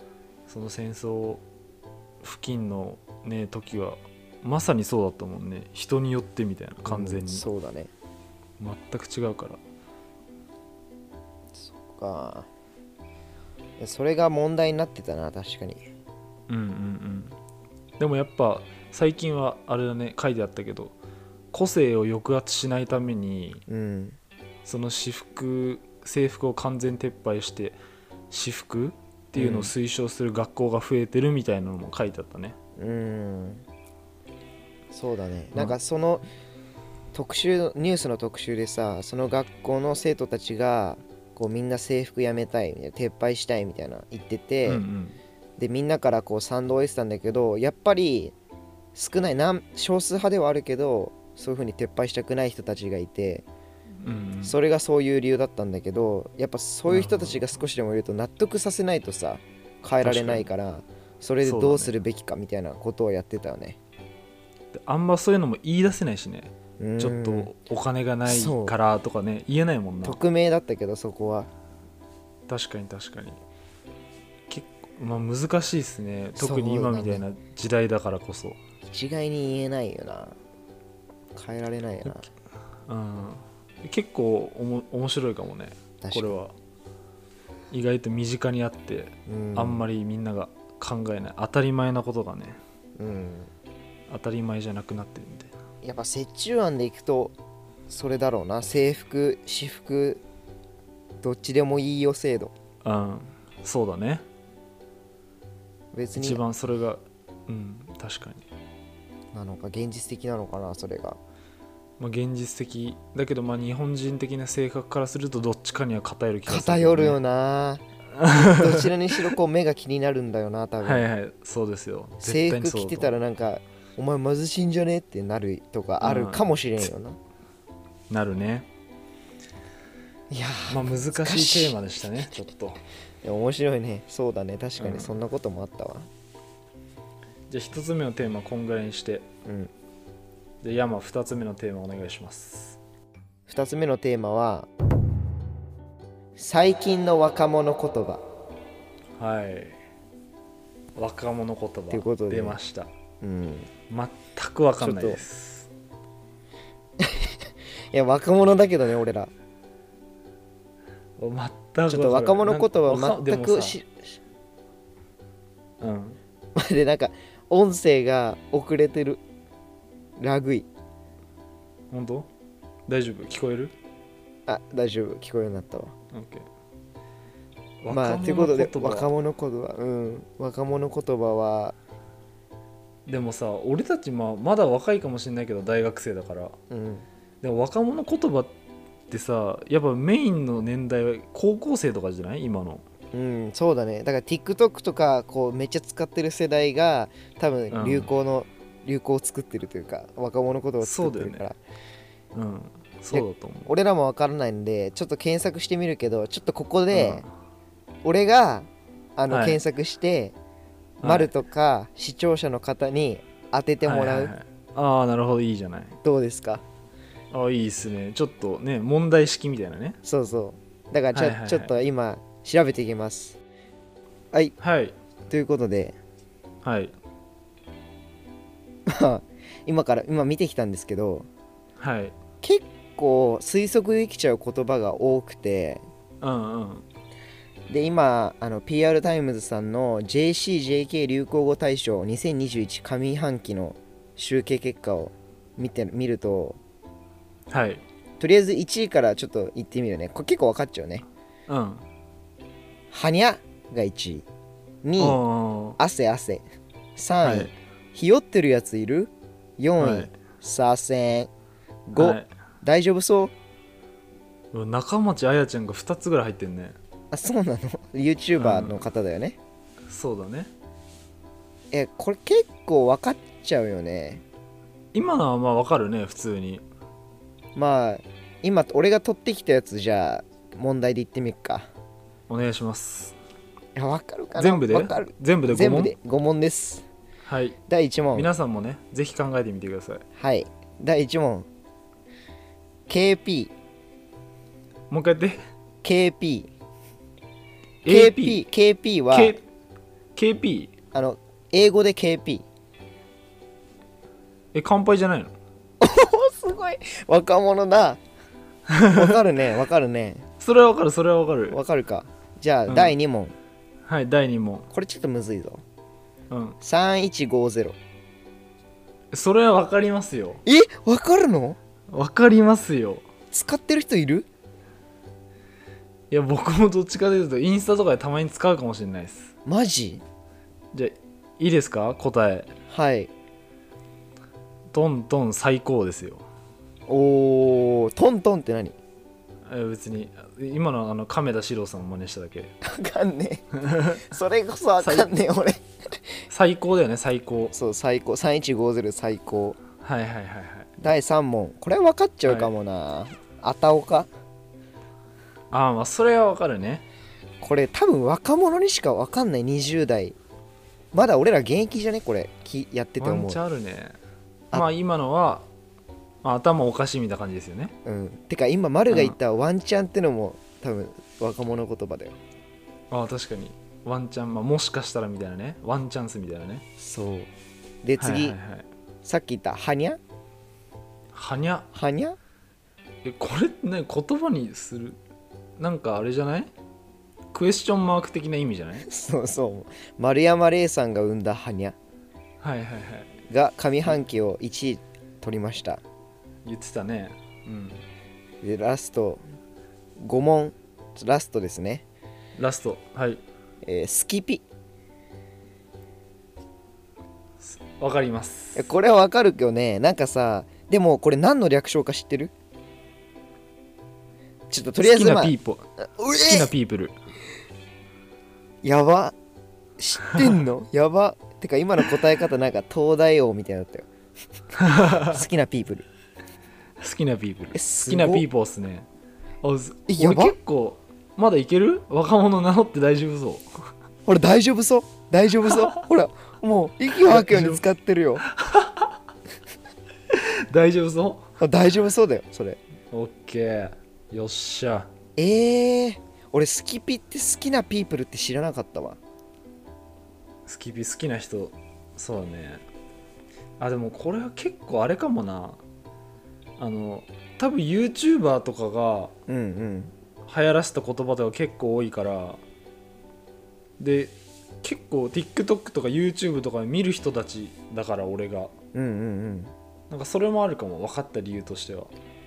その戦争付近のね時はまさにそうだったもんね人によってみたいな完全うんに、そうだね全く違うからかそれが問題になってたな確かにうんうんうんでもやっぱ最近はあれだね書いてあったけど個性を抑圧しないためにうんその私服制服を完全撤廃して私服っていうのを推奨する学校が増えてるみたいなのも書いてあったねうんそうだねうんなんかその特集のニュースの特集でさその学校の生徒たちがこうみんな制服やめたいみたいな撤廃したいみたいな言ってて、うんうんでみんなからこう賛同を得てたんだけどやっぱり少ないなん少数派ではあるけどそういう風に撤廃したくない人たちがいて、うんうんそれがそういう理由だったんだけどやっぱそういう人たちが少しでもいると納得させないとさ変えられないからそれでどうするべきかみたいなことをやってたよね。あんまそういうのも言い出せないしねうんちょっとお金がないそうからとかね言えないもんな匿名だったけどそこは確かに確かに結構、まあ、難しいですねそう特に今みたいな時代だからこそう,、一概に言えないよな変えられないよなん結構おも面白いかもね確かこれは意外と身近にあって、うんあんまりみんなが考えない当たり前なことがねうん当たり前じゃなくなってるみたいなやっぱ折衷案でいくとそれだろうな制服私服どっちでもいいよ制度うんそうだね別一に番それがうん確かになのか現実的なのかなそれがまあ、現実的だけどまあ日本人的な性格からするとどっちかには偏る気がするけどね、偏る よなどちらにしろこう目が気になるんだよな多分、はいはいそうですよ絶制対に服そうだ着てとたらなんかお前貧しいんじゃねってなるとかあるかもしれんよな、なるねいやーまあ難しいテ難しいーマでしたねちょっといや面白いねそうだね確かうんにそんなこともあったわじゃあ1つ目のテーマはこんぐらいにしてうんで山2つ目のテーマお願いします2つ目のテーマは最近の若者言葉はい若者言葉ということで出ましたうん全く分かんないですいや若者だけどね俺ら全くわからないちょっと若者言なん葉か全でもくさし うんでなんか音声が遅れてるラグい本当大丈夫聞こえるあ大丈夫聞こえるようになったわ OK まあ若者ということで言葉若者言葉うん若者言葉はでもさ俺たちまあまだ若いかもしれないけど大学生だからうんでも若者言葉ってさやっぱメインの年代は高校生とかじゃない今のうん、そうだねだから TikTok とかこうめっちゃ使ってる世代が多うん分流行の、流行を作ってるというか若者言葉を作ってるそうかだら、ようんそうだと思う俺らも分からないんでちょっと検索してみるけどちょっとここでうん俺があのはい検索して、はい丸とか視聴者の方に当ててもらう、はいはいはいああなるほどいいじゃないどうですかああいいっすねちょっとね問題式みたいなねそうそうだからはちょ,、いはいはいちょっと今調べていきますはいはいということではい今から今見てきたんですけどはい結構推測できちゃう言葉が多くてうんうんで今あの PR タイムズさんの JCJK 流行語大賞2021上半期の集計結果を見て見るとはいとりあえず1位からちょっと言ってみるねこれ結構分かっちゃうねうん「はにゃ」が1位2位お「汗汗」3ー位、はいひよってるやついる」4位、はいさせん5、はい大丈夫そううわ中町あやちゃんが2つぐらい入ってんねあそうなの YouTuber の方だよね、そうだねえこれ結構分かっちゃうよね今のはまあわかるね普通にまあ今俺が取ってきたやつじゃあ問題で言ってみっかお願いしますいや分かるかな全部で分かる全部で5全部問で5問ですはい第1問皆さんもねぜひ考えてみてくださいはい第1問 KPKP もう一回やって KP, APKP KP, KP は KP あの英語で KP え乾杯じゃないのおすごい若者だわかるねわかるねそれはわかるそれはわかるわかるかじゃあ、うん第2問はい第2問これちょっとむずいぞうん3150それはわかりますよえわかるのわかりますよ使ってる人いるいや僕もどっちかというとインスタとかでたまに使うかもしれないですマジじゃあいいですか答えはいトントン最高ですよおートントンって何え別に今のあの亀田史郎さんを真似しただけわか んねえそれこそわかんねえ俺最高だよね最高そう最高3150最高はいはいはいはい第3問これ分かっちゃうかもな、あたおかああまあそれはわかるねこれ多分若者にしか分かんない20代まだ俺ら現役じゃねこれきやっててワ思ンうチャンあるねあまあ今のは、まあ、頭おかしいみたいな感じですよねうん、てか今丸が言ったワンチャンってのも多分若者言葉だよああ確かにワンチャン、まあ、もしかしたらみたいなねワンチャンスみたいなねそうで次、はいはいはい、さっき言った「はにゃはにゃはにゃえこれね言葉にするなんかあれじゃないクエスチョンマーク的な意味じゃないそうそう丸山礼さんが生んだ「はにゃはいはいはい」が上半期を1位取りました言ってたねうんでラスト5問ラストですね、ラストはいえースキピわかりますこれはわかるけどねなんかさでもこれ何の略称か知ってるちょっととりあえず好きまなあピーポ好うえきなピープルやば知ってん のやばてか今の答え方なんか東大王みたいだっ たよ好きなピープル好きなピープル好えすきごなピーポーっすねあすえ俺やば結構まだいける若者名乗って大丈夫 そうほら大丈夫そう大丈 夫そうほらもう息を吐くように使ってるよ大丈夫そあ大丈夫そうだよそれうオッケーよっしゃえー、俺スキピって好きなピープルって知らなかったわスキピ好きな人そうだねあでもこれは結構あれかもなあの多分 YouTuber とかがうんうん流行らせた言葉とか結構多いからで結構 TikTok とか YouTube とかで見る人たちだから俺がうんうんうんなんかそれもあるかも分かった理由としては